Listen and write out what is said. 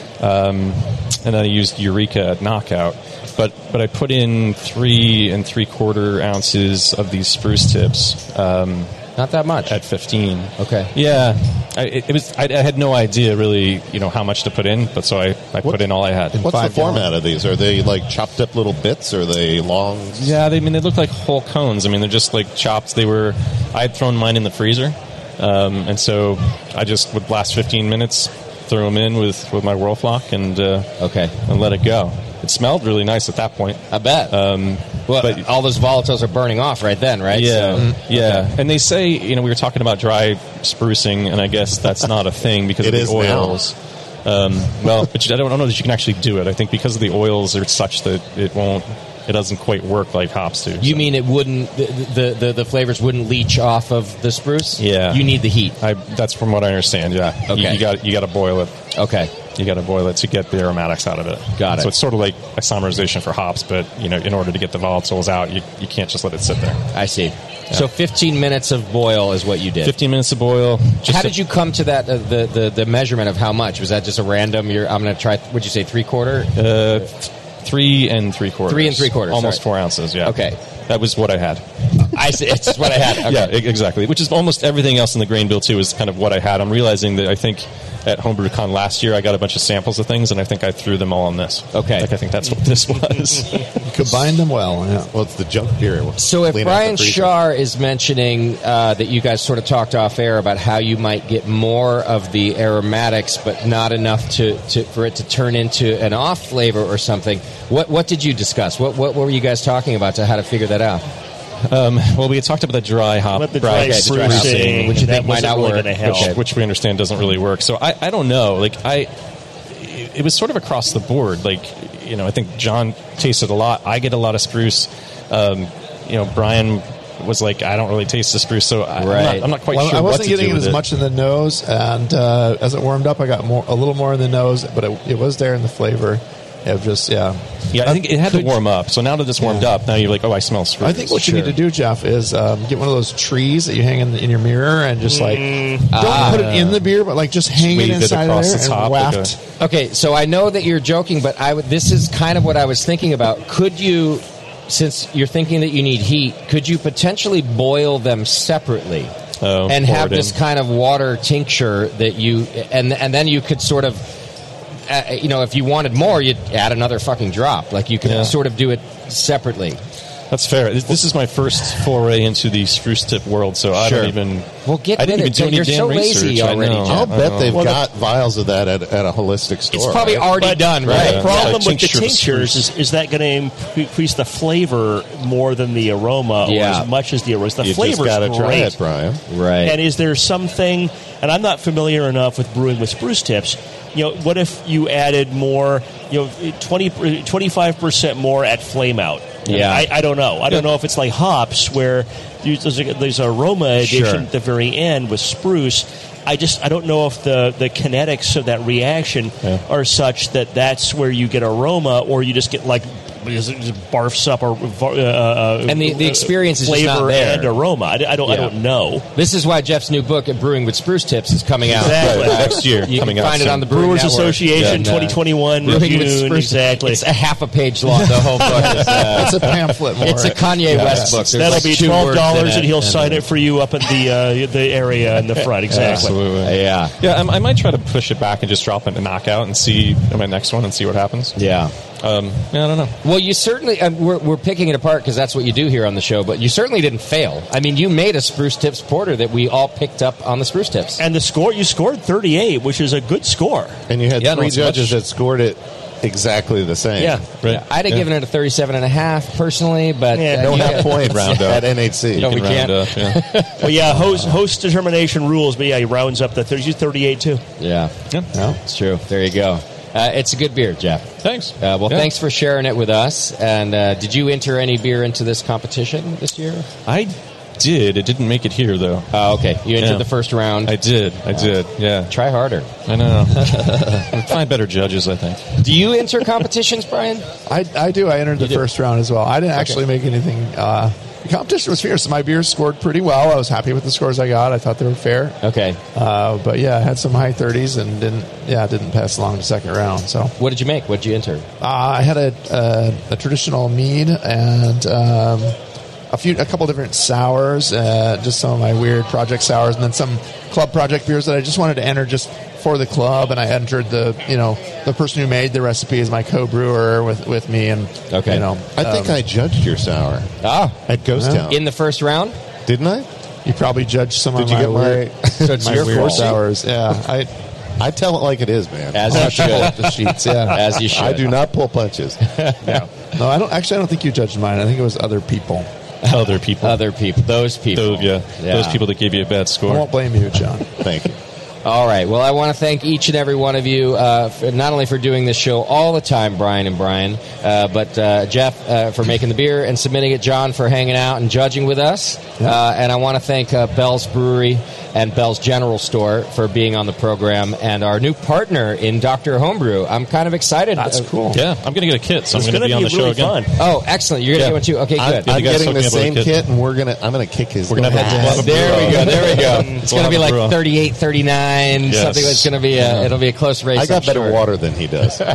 and then I used Eureka at knockout. But but I put in three and three quarter ounces of these spruce tips. Not that much at 15. Okay. Yeah, I, it, was. I, I, had no idea really, you know, how much to put in, but so I, I put in all I had. What's the format gallon? of these? Are they like chopped up little bits? Are they long? Yeah, they, I mean they look like whole cones. I mean they're just like chopped. They were. I had thrown mine in the freezer, um, and so I just would last 15 minutes. throw them in with, with my Whirlflock and uh, okay and let it go. It smelled really nice at that point. I bet. Um, well, but all those volatiles are burning off right then, right? Yeah, so, yeah. Okay. And they say you know we were talking about dry sprucing, and I guess that's not a thing because It of the is now. oils. Um, well, but you, I don't know that you can actually do it. I think because of the oils are such that it won't, it doesn't quite work like hops do. You mean it wouldn't the, the the the flavors wouldn't leach off of the spruce? Yeah, You need the heat. I, that's from what I understand. Yeah. Okay. You, you got you got to boil it. Okay. You got to boil it to get the aromatics out of it. Got it. So it's sort of like a summarization for hops, but you know, in order to get the volatiles out, you, you can't just let it sit there. I see. So 15 minutes of boil is what you did. 15 minutes of boil. how did you come to that? Uh, the, the the measurement of how much was that? Just a random. You're, I'm going to try. Would you say three quarter? Uh, three and three quarters. Three and three quarters. Almost sorry. four ounces. Yeah. Okay. That was what I had. I see. It's what I had. Okay. Yeah, e- exactly. Which is almost everything else in the grain bill too is kind of what I had. I'm realizing that I think at HomebrewCon last year I got a bunch of samples of things, and I think I threw them all on this. Okay. Like I think that's what this was. Combine them well. Yeah. Well, it's the junk beer. So if Brian Shar is mentioning uh, that you guys sort of talked off air about how you might get more of the aromatics, but not enough to, to for it to turn into an off flavor or something, what what did you discuss? What what were you guys talking about to how to figure that out? Um, well, we had talked about the dry hop, Let the dry bracket spruce sprucing, sing, Which you and think that might wasn't not really work. gonna help. Which, which we understand doesn't really work. So I, I don't know. Like I, it was sort of across the board. Like you know, I think John tasted a lot. I get a lot of spruce. Um, you know, Brian was like, I don't really taste the spruce, so I, am not, I'm not quite Well, sure. I what wasn't to getting do it with as much in the nose, and uh, as it warmed up, I got more, a little more in the nose, but it, it was there in the flavor. Of just yeah, Yeah, I think it had to warm up. So now that it's warmed up, now you're like, oh, I smell spruce. I think what you need to do, Jeff, is um, get one of those trees that you hang in, in your mirror and just like don't Ah. put it in the beer, but like just hang it Wave it inside of across there the top and like waft. Okay, so I know that you're joking, but I would- this is kind of what I was thinking about. Could you, since you're thinking that you need heat, could you potentially boil them separately Oh, and pour have it this in. kind of water tincture that you and and then you could sort of. Uh, you know, if you wanted more, you'd add another fucking drop. Like you could Yeah. sort of do it separately. That's fair. This- This is my first foray into the spruce tip world, so I Sure. don't even. Well, get I didn't with even it. do any You're damn so research. lazy I already, know. Oh, Jeff. I'll I bet know. they've Well, got vials of that at, at a holistic store. right? uh, But The problem with the tinctures spruce. is, is that going to increase the flavor more than the aroma, Yeah. or as much as the aroma. The You just flavor's gotta great. try it, Brian. Right. And is there something? And I'm not familiar enough with brewing with spruce tips. You know, what if you added more? You know, 25 percent more at flame out. Yeah. I, I don't know. I don't know if it's like hops where you, there's, a, there's aroma addition Sure. at the very end with spruce. I just I don't know if the, the kinetics of that reaction are such that that's where you get aroma, or you just get like just barfs up or uh, uh, And the- the experience is just flavor not there. and aroma. I, I don't I Yeah. don't know. This is why Jeff's new book at Brewing with Spruce Tips is coming out Exactly. Uh, Next year, You coming can out find it soon. on the Brewing Brewers Network. Association, And, uh, 2021, Brewing with June, Spruce. exactly. It's a half a page long. The whole book. Is, uh, It's a pamphlet more. It's a Kanye Yeah. West book. There's That'll like be two twelve words in dollars, it. and he'll And, sign uh, it for you up at the uh, the area in the front. Exactly. Absolutely. Yeah. Yeah, I, I might try to push it back and just drop it a knockout and see on my next one and see what happens. Yeah. Um, yeah, I don't know. Well, you certainly, uh, we're, we're picking it apart because that's what you do here on the show, but you certainly didn't fail. I mean, you made a Spruce Tips Porter that we all picked up on the Spruce Tips. And the score you scored thirty eight, which is a good score. And you had Yeah, no, three it's judges much- that scored it exactly the same. Yeah. I'd have given it a 37 and a half personally, but. Yeah. uh, Don't you have got- point round up. At NHC. No, we can't. well, yeah, host host determination rules, but yeah, he rounds up the thirty thirty eight too. Yeah. it's true. There you go. Uh, it's a good beer, Jeff. Thanks. Uh, well, Yeah. thanks for sharing it with us. And uh, did you enter any beer into this competition this year? I did. It didn't make it here though. Oh, okay. You entered the first round. I did. I did. Yeah. Try harder. I know. Find better judges, I think. Do you enter competitions, Brian? I, I do. I entered the first round as well. I didn't actually make anything. Uh, the competition was fierce. My beers scored pretty well. I was happy with the scores I got. I thought they were fair. Okay. Uh, but yeah, I had some high thirties and didn't. Yeah, didn't pass along to second round. So What did you make? What did you enter? Uh, I had a, a, a traditional mead and um, a few, a couple different sours, uh, just some of my weird project sours, and then some club project beers that I just wanted to enter just for the club. And I entered the, you know, the person who made the recipe is my co-brewer with, with me, and Okay. you know, um, I think I judged your sour. Ah, at Ghost Town. In the first round? Didn't I? You probably judged some Did of you my get my- weird, So it's my your weird fault. sours. Yeah, I I tell it like it is, man. As I you should. pull up the sheets, yeah. As you should. I do not pull punches. no, no, I don't. Actually, I don't think you judged mine. I think it was other people. Other people. Other people. Those people. Those, yeah, Yeah. Those people that gave you a bad I score. won't blame you, John. Thank you. All right. Well, I want to thank each and every one of you, uh, for not only for doing this show all the time, Brian and Brian, uh, but uh, Jeff uh, for making the beer and submitting it, John for hanging out and judging with us. Uh, and I want to thank uh, Bell's Brewery and Bell's General Store for being on the program and our new partner in Dr. Homebrew. I'm kind of excited. That's Uh, cool. Yeah, I'm going to get a kit, so It's I'm going gonna to be on be the show really again. fun. Oh, excellent. You're gonna get one too? Okay, I'm- good. I'm, You guys hooked getting the me up with a same kid. kit, and we're gonna. I'm gonna kick his. We're gonna have a ass. lot of There we go. blood. There we go. It's We'll going to be have a like brew. 38, 39, Yes. something that's going to be a, Yeah. it'll be a close race. I got I'm better sure. water than he does.